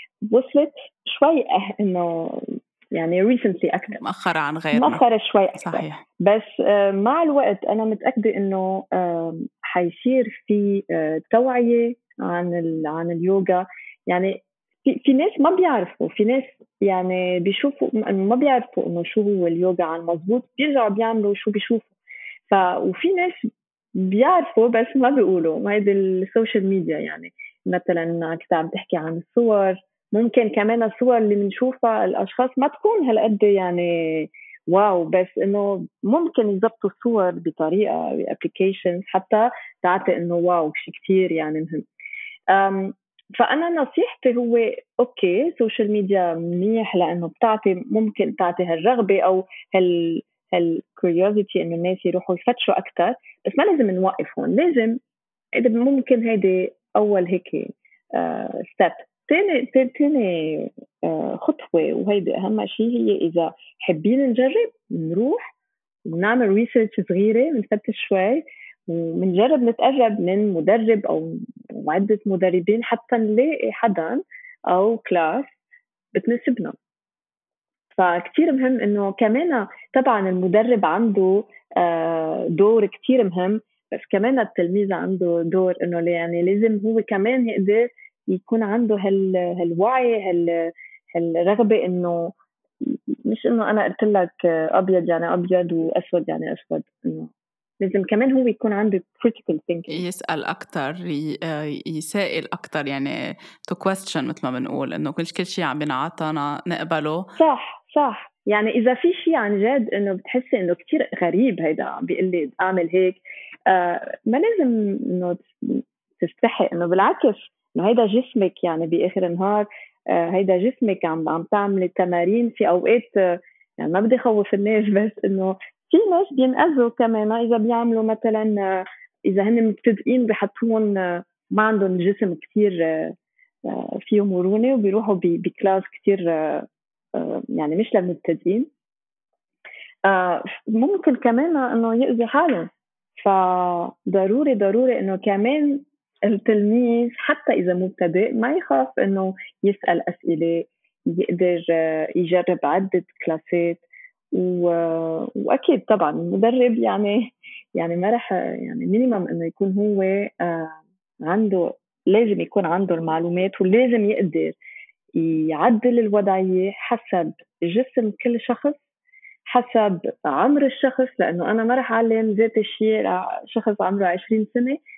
وصلت شوي أه، إنه يعني ريسنتلي أكثر. مؤخرة عن غيرنا. مؤخرة شوي أكثر. صحيح. بس آه، مع الوقت أنا متأكدة إنه حيصير في توعية عن عن اليوغا. يعني في, في ناس ما بيعرفوا في ناس يعني بيشوفوا ما بيعرفوا إنه شو هو اليوغا عن مزبوط بيرجعوا بيعملوا شو بيشوفوا. ف وفي ناس بيعرفوا بس ما بيقولوا. هيدي السوشيال ميديا يعني. مثلا كنت عم تحكي عن الصور ممكن كمان الصور اللي بنشوفها الأشخاص ما تكون هالقد يعني واو بس إنه ممكن يضبطوا الصور بطريقة بابلكيشن حتى تعطي إنه واو شيء كثير يعني مهم. فأنا نصيحتي هو أوكي السوشيال ميديا منيح لأنه بتعطي ممكن تعطي هالرغبة أو هال هالكيوريوزيتي إنه الناس يروحوا يفتشوا أكثر بس ما لازم نوقف هون لازم إذا ممكن هيدي أول هيك ستيب ثاني ثاني خطوة وهيدي أهم شيء هي إذا حابين نجرب نروح ونعمل ريسيرش صغيرة بنفتش شوي وبنجرب نتقرب من مدرب أو عده مدربين حتى نلاقي حدا أو كلاس بتناسبنا. فكتير مهم إنه كمان طبعا المدرب عنده آه، دور كتير مهم بس كمان التلميذ عنده دور إنه يعني لازم هو كمان يقدر يكون عنده هال هالوعي هال هالرغبة إنه مش إنه أنا قلت لك أبيض يعني أبيض وأسود يعني أسود إنه لازم كمان هو يكون عنده critical thinking. يسأل أكتر يسائل أكتر يعني to question مثل ما بنقول إنه كل كل شيء عم بينعطانا نقبله. صح صح. يعني إذا في شيء عن جد إنه بتحسي إنه كتير غريب هيدا عم بيقول لي أعمل هيك آه ما لازم إنه تستحي إنه بالعكس إنه هيدا جسمك يعني بآخر النهار آه هيدا جسمك عم عم تعملي تمارين في أوقات آه يعني ما بدي خوف الناس بس إنه في ناس بينأذوا كمان إذا بيعملوا مثلا إذا هن مبتدئين بحطوهم ما عندهم جسم كثير فيه مرونة وبيروحوا بكلاس كثير يعني مش للمبتدئين. ممكن كمان إنه يأذي حالهم. فضروري ضروري إنه كمان التلميذ حتى إذا مبتدئ ما يخاف إنه يسأل أسئلة يقدر يجرب عدة كلاسات. و... وأكيد طبعا المدرب يعني يعني ما راح يعني مينيمم إنه يكون هو آه، عنده لازم يكون عنده المعلومات ولازم يقدر يعدل الوضعية حسب جسم كل شخص حسب عمر الشخص لأنه أنا ما راح أعلم ذات الشيء لشخص عمره 20 سنة